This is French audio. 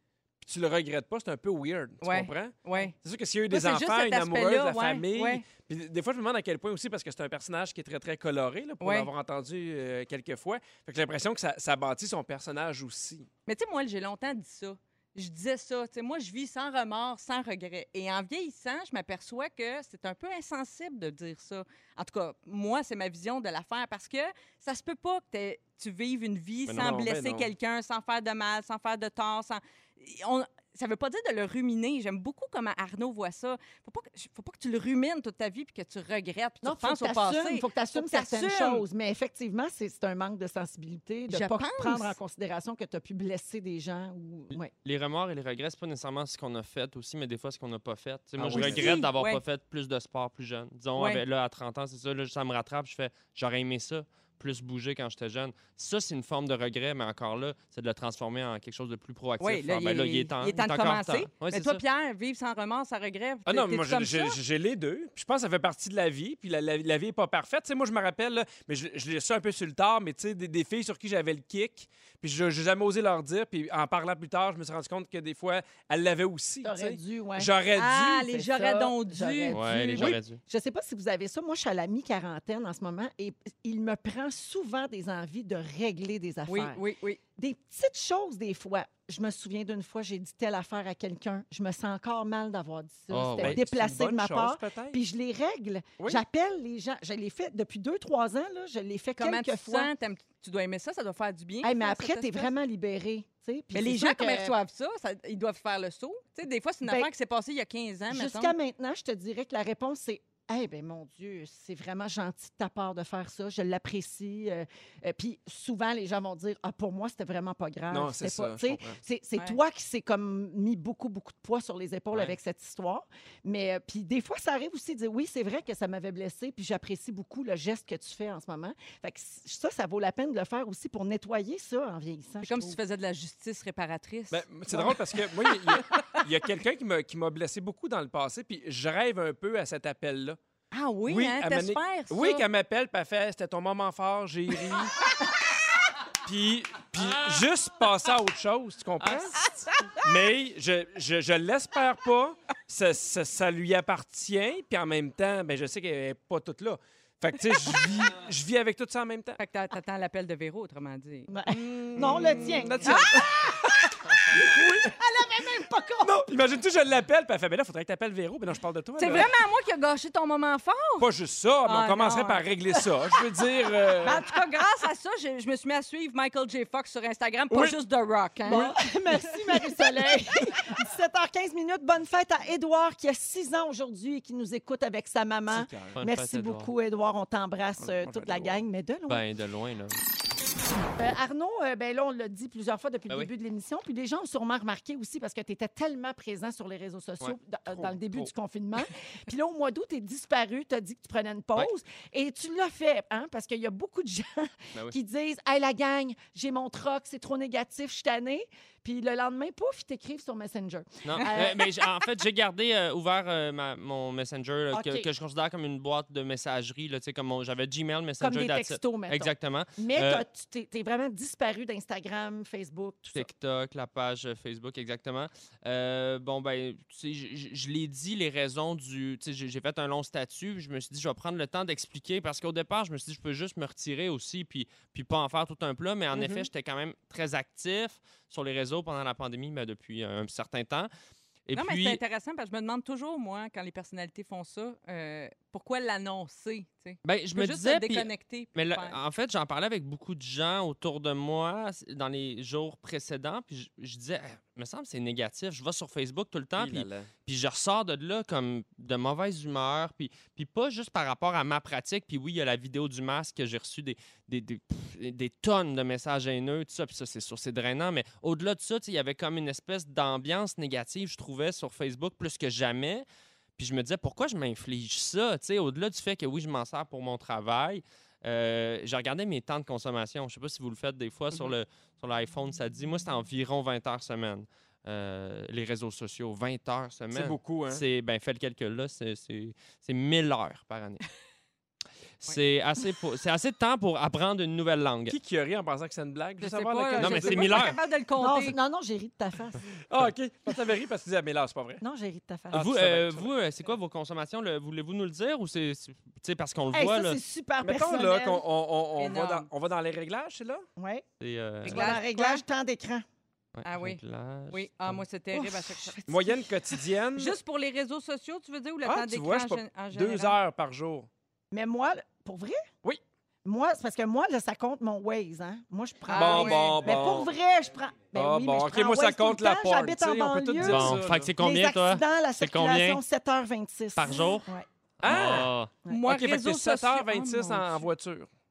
puis tu le regrettes pas, c'est un peu weird. Tu Ouais. comprends? Ouais. C'est sûr que s'il y a eu Moi, des c'est juste enfants, cet une amoureuse, aspect-là, la ouais, famille. ouais. Puis des fois, je me demande à quel point aussi, parce que c'est un personnage qui est très, très coloré, là, pour Ouais. l'avoir entendu euh, quelques fois. Fait que j'ai l'impression que ça, ça bâtit son personnage aussi. Mais tu sais, moi, j'ai longtemps dit ça. Je disais ça. Tu sais, moi, je vis sans remords, sans regret. Et en vieillissant, je m'aperçois que c'est un peu insensible de dire ça. En tout cas, moi, c'est ma vision de l'affaire parce que ça se peut pas que t'aies- tu vives une vie Mais sans non, mais blesser non. quelqu'un, sans faire de mal, sans faire de tort, sans. On- Ça veut pas dire de le ruminer. J'aime beaucoup comment Arnaud voit ça. Faut pas que, faut pas que tu le rumines toute ta vie puis que tu regrettes, puis tu Non, faut penses au que passé. t'assumes, faut que tu assumes Faut que certaines t'assumes. choses. Mais effectivement, c'est c'est un manque de sensibilité de Je ne pas pense. prendre en considération que tu as pu blesser des gens. Ou... Ouais. Les remords et les regrets, c'est pas nécessairement ce qu'on a fait aussi, mais des fois ce qu'on n'a pas fait. Tu sais, moi, Ah je oui. regrette Si, d'avoir ouais. pas fait plus de sport plus jeune. Disons, Ouais. avec- là, à 30 ans, c'est ça, là, ça me rattrape, je fais, j'aurais aimé ça. plus bouger quand j'étais jeune. Ça, c'est une forme de regret, mais encore là, c'est de le transformer en quelque chose de plus proactif. Oui, là, Ah, il, ben est, il est temps de encore commencer. temps. Ouais, mais c'est toi, ça. Pierre, vivre sans remords, sans regret. Ah non, t'es- mais moi, t'es-tu comme j'ai- ça? j'ai j'ai les deux. Puis je pense que ça fait partie de la vie. Puis la, la- la vie n'est pas parfaite. Tu sais, moi, je me rappelle, là, mais je, je l'ai su un peu sur le tard, mais tu sais, des, des filles sur qui j'avais le kick. Puis je n'ai jamais osé leur dire. Puis en parlant plus tard, je me suis rendu compte que des fois, elles l'avaient aussi. tu sais. T'aurais dû, ouais. J'aurais Ah, dû. les C'est j'aurais ça, donc dû. j'aurais dû. Ouais, les Oui. gens auraient dû. Je sais pas si vous avez ça. Moi, je suis à la mi-quarantaine en ce moment et il me prend souvent des envies de régler des affaires. Oui, oui, oui. Des petites choses, des fois. Je me souviens d'une fois, j'ai dit telle affaire à quelqu'un. Je me sens encore mal d'avoir dit ça. ben, Ah, Ben, C'était ouais. déplacé de ma part. peut-être. Puis je les règle. Oui. J'appelle les gens. Je l'ai fait depuis deux, trois ans. Là, je l'ai fait Comment tu quelques te fois. sens? T'aimes- Tu dois aimer ça, ça doit faire du bien. Hey, mais ça, après, cette tu es espèce- vraiment libéré. tu sais. Puis c'est Mais les sûr gens, comment que- ils reçoivent ça? Ça- Ils doivent faire le saut. Tu sais, des fois, c'est une Ben, affaire qui s'est passée il y a 15 ans, mettons. Jusqu'à maintenant, je te dirais que la réponse, c'est Eh ben mon Dieu, c'est vraiment gentil de ta part de faire ça. Je l'apprécie. Euh, euh, Puis souvent, les gens vont dire Ah, pour moi, c'était vraiment pas grave. Non, c'est C'était pas- ça. tu je euh, sais, comprends. C'est c'est Ouais. toi qui s'est comme mis beaucoup, beaucoup de poids sur les épaules Ouais. avec cette histoire. Mais euh, puis des fois, ça arrive aussi de dire oui, c'est vrai que ça m'avait blessé, puis j'apprécie beaucoup le geste que tu fais en ce moment. Fait que c- ça, ça vaut la peine de le faire aussi pour nettoyer ça en vieillissant. C'est je comme si trouve. tu faisais de la justice réparatrice. Ben, c'est drôle parce que moi, il y a- il y a, quelqu'un qui m'a- qui m'a blessé beaucoup dans le passé, puis je rêve un peu à cet appel-là. ah oui, oui, hein, à t'espères ça. Oui, qu'elle m'appelle, puis elle fait C'était ton moment fort, j'ai ri. puis, puis Ah. juste passer à autre chose, tu comprends? Mais je, je, je l'espère pas. Ça, ça- ça lui appartient, puis en même temps, ben, je sais qu'elle n'est pas toute là. Fait que, tu sais, je vis, je vis avec tout ça en même temps. Fait que t'a- t'attends l'appel de Véro, autrement dit. Ouais. Non, le tien. Ah! Là, tu- Non, imagine-tu, je l'appelle, puis elle fait Ben là, faudrait que t'appelles Véro. Ben non, je parle de toi. C'est là. vraiment moi qui a gâché ton moment fort. Pas juste ça, mais Ah, on commencerait non. par régler ça. Je veux dire. euh, Ben, en tout cas, grâce à ça, je, je me suis mis à suivre Michael J. Fox sur Instagram, pas Oui. juste The Rock. hein. Bon, Ah, merci Marie-Soleil. 17h15 minutes. Bonne fête à Édouard qui a 6 ans aujourd'hui et qui nous écoute avec sa maman. c'est carré. Bonne fête, Merci Édouard. beaucoup, Édouard. On t'embrasse, Bonne- euh, bonne toute fête, la Édouard. gang, mais de loin. Ben, de loin, là. Euh, Arnaud, euh, ben là, on l'a dit plusieurs fois depuis le Ben oui. début de l'émission. Puis les gens ont sûrement remarqué aussi parce que tu étais tellement présent sur les réseaux sociaux Ouais, dans, euh, trop, dans le début trop. du confinement. Puis là, au mois d'août, tu es disparu. Tu as dit que tu prenais une pause. Et tu l'as fait, hein, parce qu'il y a beaucoup de gens Ben oui. qui disent Hey, la gang, j'ai mon troc, c'est trop négatif, je suis tannée. Puis le lendemain, pouf, ils t'écrivent sur Messenger. Non, Euh. mais, mais j'ai- en fait, j'ai gardé euh, ouvert euh, ma- mon Messenger, là, que- OK. que, je considère comme une boîte de messagerie. Là, tu sais, comme mon- J'avais Gmail, Messenger, Comme des that's it. textos, maintenant. Exactement. Mais Euh, t'as- tu t'es- t'es vraiment disparu d'Instagram, Facebook, tout ça. TikTok, la page euh, Facebook, exactement. Euh, bon, ben, tu sais, je- je je l'ai dit, les raisons du. Tu sais, j'ai- j'ai fait un long statut, puis je me suis dit, je vais prendre le temps d'expliquer parce qu'au départ, je me suis dit, je peux juste me retirer aussi, puis, puis pas en faire tout un plat, mais en Mm-hmm. effet, j'étais quand même très actif sur les réseaux pendant la pandémie, mais depuis un certain temps. Et non, mais puis. c'est intéressant parce que je me demande toujours, moi, quand les personnalités font ça, euh, pourquoi l'annoncer? tu sais? Ben, je Tu me peux juste disais, te puis- déconnecter. puis Mais Ah. le là, faire. en fait, j'en parlais avec beaucoup de gens autour de moi c- dans les jours précédents, puis je, je disais, Eh, me semble que c'est négatif. Je vais sur Facebook tout le temps, puis, puis je ressors de là comme de mauvaise humeur, puis, puis pas juste par rapport à ma pratique. Puis oui, il y a la vidéo du masque que j'ai reçu des, des, des- pff, des tonnes de messages haineux, tout ça, puis ça, c'est sûr, c'est drainant. Mais au-delà de ça, tu sais, il y avait comme une espèce d'ambiance négative, je trouvais, sur Facebook plus que jamais. Puis je me disais, pourquoi je m'inflige ça? Tu sais, au-delà du fait que oui, je m'en sers pour mon travail, euh, j'ai regardé mes temps de consommation. Je sais pas si vous le faites des fois sur le sur l'iPhone, ça dit, moi, c'est environ 20 heures semaine. Euh, les réseaux sociaux, 20 heures semaine. C'est beaucoup, hein? C'est, ben, fais le calcul là, c'est, c'est, c'est 1000 heures par année. c'est, assez pour- c'est assez de temps pour apprendre une nouvelle langue. Qui qui a ri en pensant que c'est une blague? Je Juste sais avoir pas, la- euh, Non, je mais sais c'est pas, Miller. Je suis pas capable de le Non, compter. non, non, j'ai ri de ta face. Ah, OK. Je pensais que t'avais ri parce que tu disais, mais là, c'est pas vrai. Non, j'ai ri de ta face. Ah, vous, ça va, euh, ça va. vous euh, c'est quoi vos consommations? le- voulez-vous nous le dire ou c'est, c'est- tu sais, parce qu'on le Hey, voit ça, là? c'est super Mettons là personnel. qu'on on, on- on va, Ah, Énorme. dans, on va dans les réglages, c'est là? Ouais. C'est, Tu euh, Réglage, vas dans quoi? réglage temps d'écran. ouais, Ah oui. réglage, Oui, ah, moi, c'est terrible Ouf, à chaque fois. Moyenne quotidienne, Juste pour les réseaux sociaux, tu veux dire, ou le Ah, temps tu d'écran vois, je en suis gén- en général? deux heures par jour. Mais moi, pour vrai? Oui. Moi, c'est parce que moi, là, ça compte mon Waze, hein. Moi, je prends. bon, Ah oui. bon, Mais bon. pour vrai, je prends. Ben Ah, oui, bon, mais je ok, prends moi, ça Waze tout le compte la temps. porte, J'habite tu sais, en on peut tout banlieue. dire Bon, ça, fait là. que c'est Les combien toi? accidents, la C'est circulation, combien? 7h26. Par jour? Ouais. Ah! Ah! Moi, OK, fait que c'est réseaux sociaux. Oh, 7h26 mon en, en Dieu. voiture.